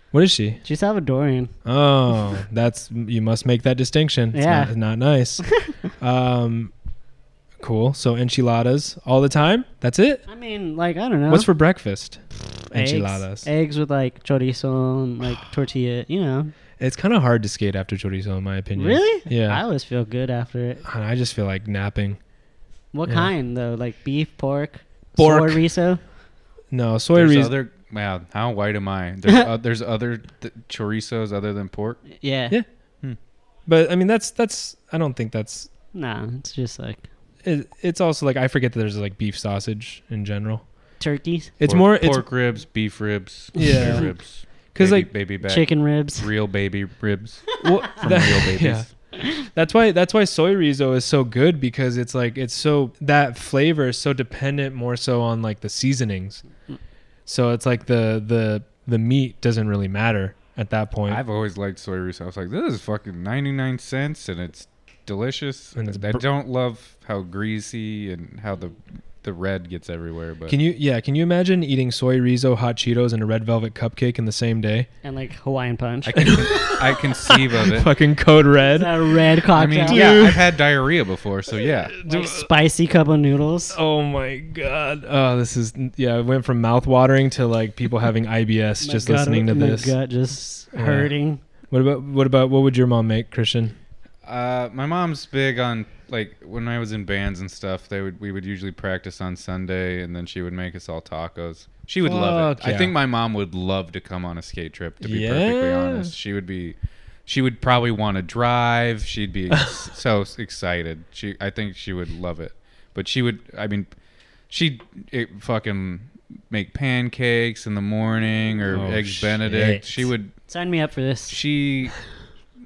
what is she? She's Salvadorian. Oh, that's you must make that distinction. It's Yeah. not, not nice. um, cool. So enchiladas all the time. That's it. I mean, like I don't know. What's for breakfast? Eggs. Enchiladas. Eggs with like chorizo and like tortilla. You know, It's kind of hard to skate after chorizo, in my opinion. really? I Yeah. always feel good after it. I, just feel like napping. What Yeah. kind though? Like beef, pork, Pork. soy riso. No soy There's riso. other. Wow. How white am I? There's, uh, there's other th- chorizos other than pork. Yeah. Yeah. but I mean, that's that's. I don't think that's. Nah, it's just like it, it's also like I forget that there's like beef sausage in general. turkeys, It's Pork- more it's pork ribs, beef ribs, Yeah. bear ribs, 'Cause, baby- like, baby back, chicken ribs. real baby ribs well, from that- real yeah. babies. That's why that's why soy riso is so good because it's like it's so that flavor is so dependent more so on like the seasonings. So it's like the the the meat doesn't really matter at that point. I've always liked soy rice. I was like, this is fucking 99 cents and it's delicious. And And it's I br- don't love how greasy and how the the red gets everywhere, but can you yeah, can you imagine eating soy riso hot Cheetos and a red velvet cupcake in the same day? and like Hawaiian punch. I can I conceive of it. Fucking code Is red. that a red I cocktail? mean, yeah, I've had diarrhea before, so yeah. Like spicy cup of noodles. Oh my god. Oh, this is yeah, it went from mouth watering to like people having IBS My just gut- listening to my this. gut just Yeah. hurting. What about what about what would your mom make, Christian? Uh, my mom's big on like when I was in bands and stuff. They would we would usually practice on Sunday, and then she would make us all tacos. She would love it. Fuck yeah. I think my mom would love to come on a skate trip. To be perfectly Yeah. honest, she would be. She would probably want to drive. She'd be ex- so excited. She, I think she would love it. But she would. I mean, she'd it, fucking make pancakes in the morning or Oh, eggs shit. Benedict. She would Sign me up for this. she